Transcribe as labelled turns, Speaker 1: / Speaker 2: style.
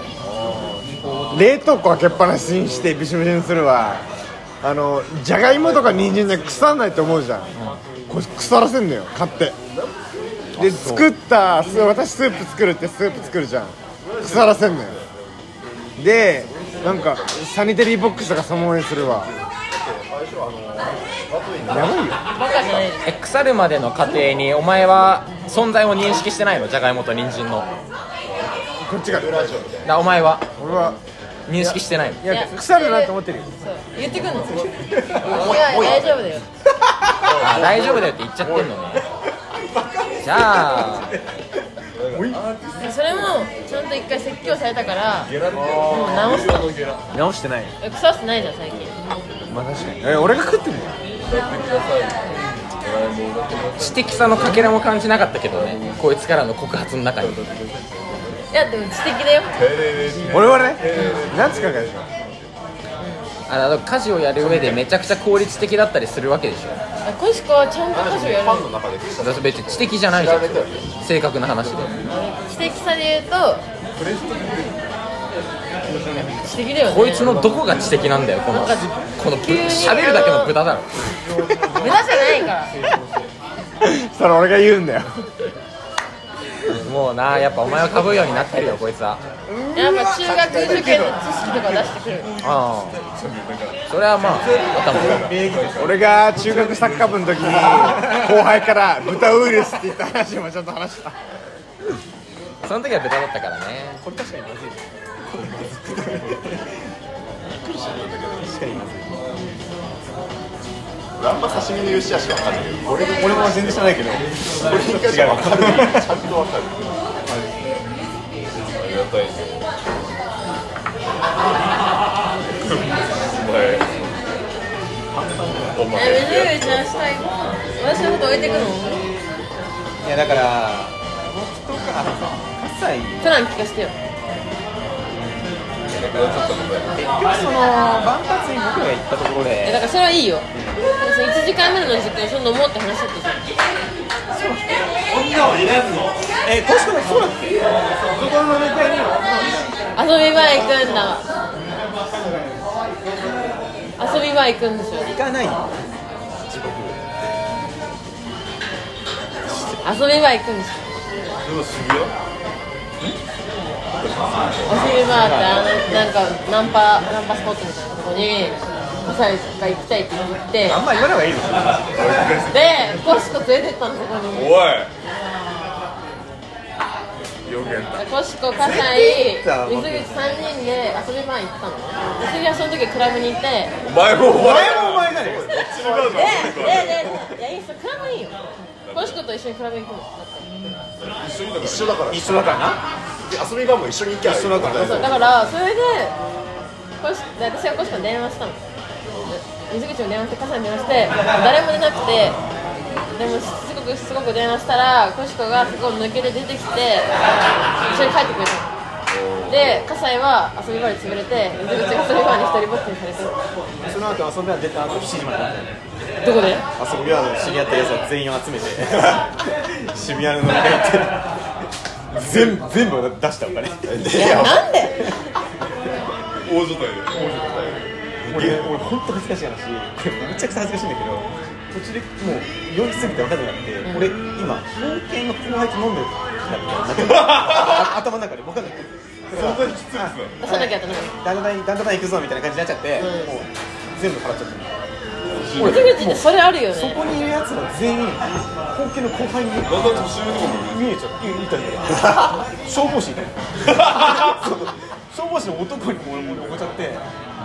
Speaker 1: 冷凍庫開けっぱなしにしてビシビシにするわあのじゃがいもとか人参で腐らないと思うじゃん、これ腐らせんのよ買ってで作ったす私スープ作るってスープ作るじゃん腐らせんのよでなんかサニタリーボックスとかそのままにするわ
Speaker 2: 最初あのバトに
Speaker 1: やばいよ
Speaker 3: バカじゃないです
Speaker 4: え腐るまでの過程にお前は存在を認識してないのじゃがいもと人参の
Speaker 1: こっちが
Speaker 2: ラジオみたいな
Speaker 4: なお前は
Speaker 1: 俺は
Speaker 4: 認識してないの
Speaker 1: いや腐るなと思ってるよ
Speaker 3: そう言ってくんのすごいいや大丈夫だよ
Speaker 4: あ大丈夫だよって言っちゃってんのねじゃあ
Speaker 3: それもちゃんと一回説教されたからもう直した
Speaker 4: 直してない
Speaker 3: え腐してないじゃん最近
Speaker 1: まあ確かにえ俺が食ってんの
Speaker 4: 知的さのかけらも感じなかったけどねこいつからの告発の中に
Speaker 3: いやでも知的だよ
Speaker 1: 俺はね何つかかでしょ
Speaker 4: あの家事をやる上でめちゃくちゃ効率的だったりするわけでしょ
Speaker 3: あコシコはちゃんと歌手や
Speaker 2: ファン
Speaker 3: る
Speaker 2: の中で
Speaker 4: だって別に知的じゃないじゃん正確な話で
Speaker 3: 知的さで言うと知的だよね
Speaker 4: こいつのどこが知的なんだよこの
Speaker 3: なんか
Speaker 4: このぶ
Speaker 3: 急に
Speaker 4: 喋るだけの豚だろ
Speaker 3: 無駄じゃないから
Speaker 1: それ俺が言うんだよ
Speaker 4: もうなやっぱお前はかぶようになってるよこいつは
Speaker 3: やっぱ中学受験の知識とか出してくる
Speaker 4: ああそれはまあ頭が
Speaker 1: 俺が中学サッカー部の時に後輩から豚ウイルスって言った話もちょっと話した
Speaker 4: その時は豚だったからね
Speaker 2: あ んま刺身の良し悪しわかんないけど俺
Speaker 1: 俺も全然知らないけど
Speaker 2: 俺に関してはわかるちゃんとわかる
Speaker 5: ありがたいね。お前。お前。
Speaker 3: え水口ちゃんしたい私のこと置いてくの
Speaker 6: いやだから僕とか葛西
Speaker 3: プラン聞かせてよ
Speaker 5: ちょっとごめん。
Speaker 6: 結局その万発に僕が行ったところ
Speaker 3: え
Speaker 6: で
Speaker 3: だからそれはいいよその1時間目の実験その飲もうって話だったじゃん
Speaker 6: え確かにそうだっけ
Speaker 3: 遊び場へ行くんだわ遊び場へ行くんですよ
Speaker 6: 行かないよ
Speaker 3: 遊び場へ行くんですよ
Speaker 5: でも渋谷
Speaker 3: 遊び場ってあのなんかナンパナンパスポットみたいなとこに葛西が行きたいって言って
Speaker 6: あんま言わない方がいいの
Speaker 3: でコシコ連れてったのそこに
Speaker 5: おいよくやっ
Speaker 3: コシコ、葛西、水
Speaker 6: 絶対
Speaker 3: 口3人で遊び場に行ったの遊び場その時クラブにいてで、
Speaker 5: たお前もお前も
Speaker 6: 前もお前なの
Speaker 5: 違
Speaker 6: よ
Speaker 5: うぞ
Speaker 3: で、で、でいやいいっすよ、クラブいいよコシコと一緒にクラブ行くのだって
Speaker 2: 一緒だから
Speaker 6: 一緒だからな
Speaker 2: 遊び場も一緒に行きゃ一緒だから
Speaker 3: そうだからそれでこしで私がコシコに電話したので水口に電話して傘に電話して誰も出なくてでもしつこくしつこく電話したらコシコがすごい抜けて出てきて一緒に帰ってくれたので、葛西は遊び場に潰れて、水口が遊び場に一人ぼっちにされてる
Speaker 6: その後遊びは出た後7時まで
Speaker 3: どこで
Speaker 6: 遊びは知り合ったやつは全員集めて 渋谷の飲み会行って全全部出したお金
Speaker 3: いや、なんで
Speaker 5: 大所帯だよ大所
Speaker 6: 俺俺本当恥ずかしい話これめちゃくちゃ恥ずかしいんだけど途中でもう酔いすぎて分かんなくなって、俺今封建の後輩と飲んでる時だ った頭の中で分かんなくて
Speaker 5: 帯そんなにきついやつなの
Speaker 3: 出さなきゃってな
Speaker 6: だんだんだんだん行くぞみたいな感じになっちゃって、
Speaker 3: うん
Speaker 6: もう全部払っちゃって
Speaker 3: 水口ってそれあるよ
Speaker 6: そ
Speaker 3: ね
Speaker 6: こにいるやつら全員封建の後輩に
Speaker 5: だんだん年上のとこもいる
Speaker 6: 見えちゃういたんだよ消防士いたよそう消防士の男にも俺もおごっちゃって